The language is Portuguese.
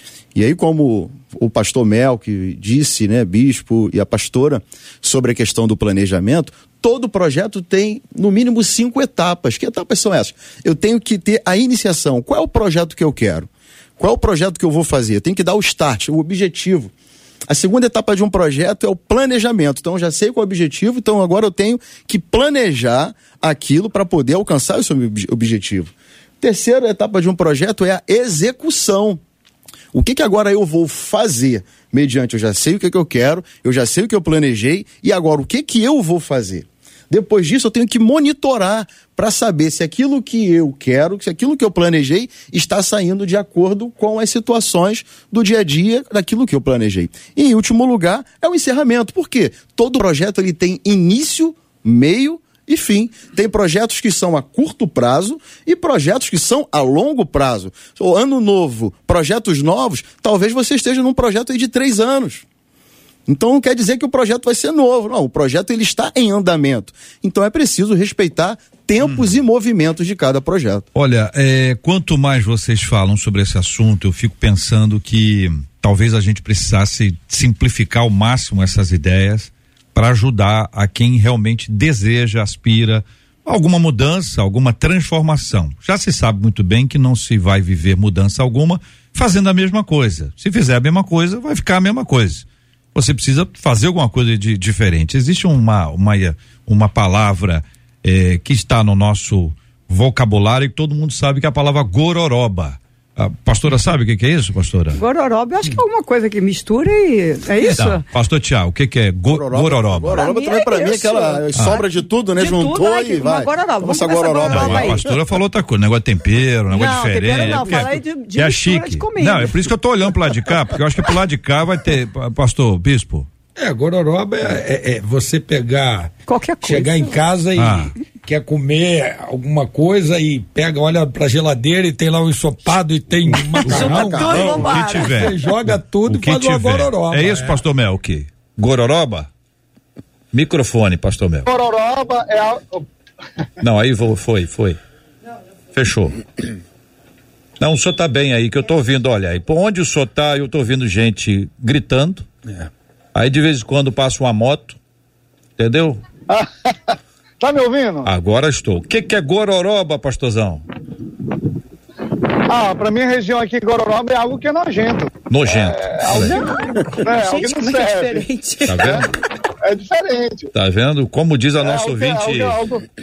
E aí, como o pastor Mel, que disse, né, bispo e a pastora, sobre a questão do planejamento, todo projeto tem, no mínimo, cinco etapas. Que etapas são essas? Eu tenho que ter a iniciação. Qual é o projeto que eu quero? Qual é o projeto que eu vou fazer? Eu tenho que dar o start, o objetivo. A segunda etapa de um projeto é o planejamento. Então, eu já sei qual é o objetivo, então agora eu tenho que planejar aquilo para poder alcançar esse objetivo. Terceira etapa de um projeto é a execução. O que, que agora eu vou fazer? Mediante, eu já sei o que, que eu quero, eu já sei o que eu planejei, e agora o que, que eu vou fazer? Depois disso, eu tenho que monitorar para saber se aquilo que eu quero, se aquilo que eu planejei está saindo de acordo com as situações do dia a dia daquilo que eu planejei. E em último lugar, é o encerramento. Por quê? Todo projeto ele tem início, meio e fim. Tem projetos que são a curto prazo e projetos que são a longo prazo. O ano novo, projetos novos, talvez você esteja num projeto aí de três anos. Então não quer dizer que o projeto vai ser novo, não. O projeto ele está em andamento. Então é preciso respeitar tempos hum. e movimentos de cada projeto. Olha, é, quanto mais vocês falam sobre esse assunto, eu fico pensando que talvez a gente precisasse simplificar ao máximo essas ideias para ajudar a quem realmente deseja, aspira alguma mudança, alguma transformação. Já se sabe muito bem que não se vai viver mudança alguma fazendo a mesma coisa. Se fizer a mesma coisa, vai ficar a mesma coisa. Você precisa fazer alguma coisa de diferente. Existe uma uma uma palavra eh, que está no nosso vocabulário e todo mundo sabe que é a palavra gororoba. A pastora sabe o que, que, é isso, pastora? Gororoba, eu acho que é alguma coisa que mistura e. É isso? Tá. Pastor Tiago, o que, que é go gororoba? Gororoba, gororoba também é pra mim é aquela ah. sobra de tudo, né? De Juntou tudo, e vai. Gororoba. Essa gororoba aí. A pastora falou outra coisa, negócio de tempero, negócio não, diferente. Tempero não, fala aí de, de é chique. De não, é por isso que eu tô olhando pro lado de cá, porque eu acho que pro lado de cá vai ter, pastor, bispo. É, gororoba é, é, é você pegar. Qualquer coisa. Chegar em casa e. Ah quer comer alguma coisa e pega, olha pra geladeira e tem lá um ensopado e tem macarrão, macarrão o que tiver. Você joga tudo o e faz tiver. uma gororoba. É isso, é. pastor Mel, o que? Gororoba? Microfone, pastor Mel. Gororoba é a... Não, aí vou, foi, foi. Fechou. Não, o senhor tá bem aí, que eu tô ouvindo, olha aí, por onde o senhor tá, eu tô ouvindo gente gritando. É. Aí de vez em quando passa uma moto, entendeu? Tá me ouvindo? Agora estou. O que, que é gororoba, pastorzão? Ah, pra minha região aqui, gororoba é algo que é nojento. Nojento. É, algo, é, algo que não é serve. É diferente. Tá vendo? é diferente. Tá vendo? Como diz a É nossa algo- ouvinte. algo- algo-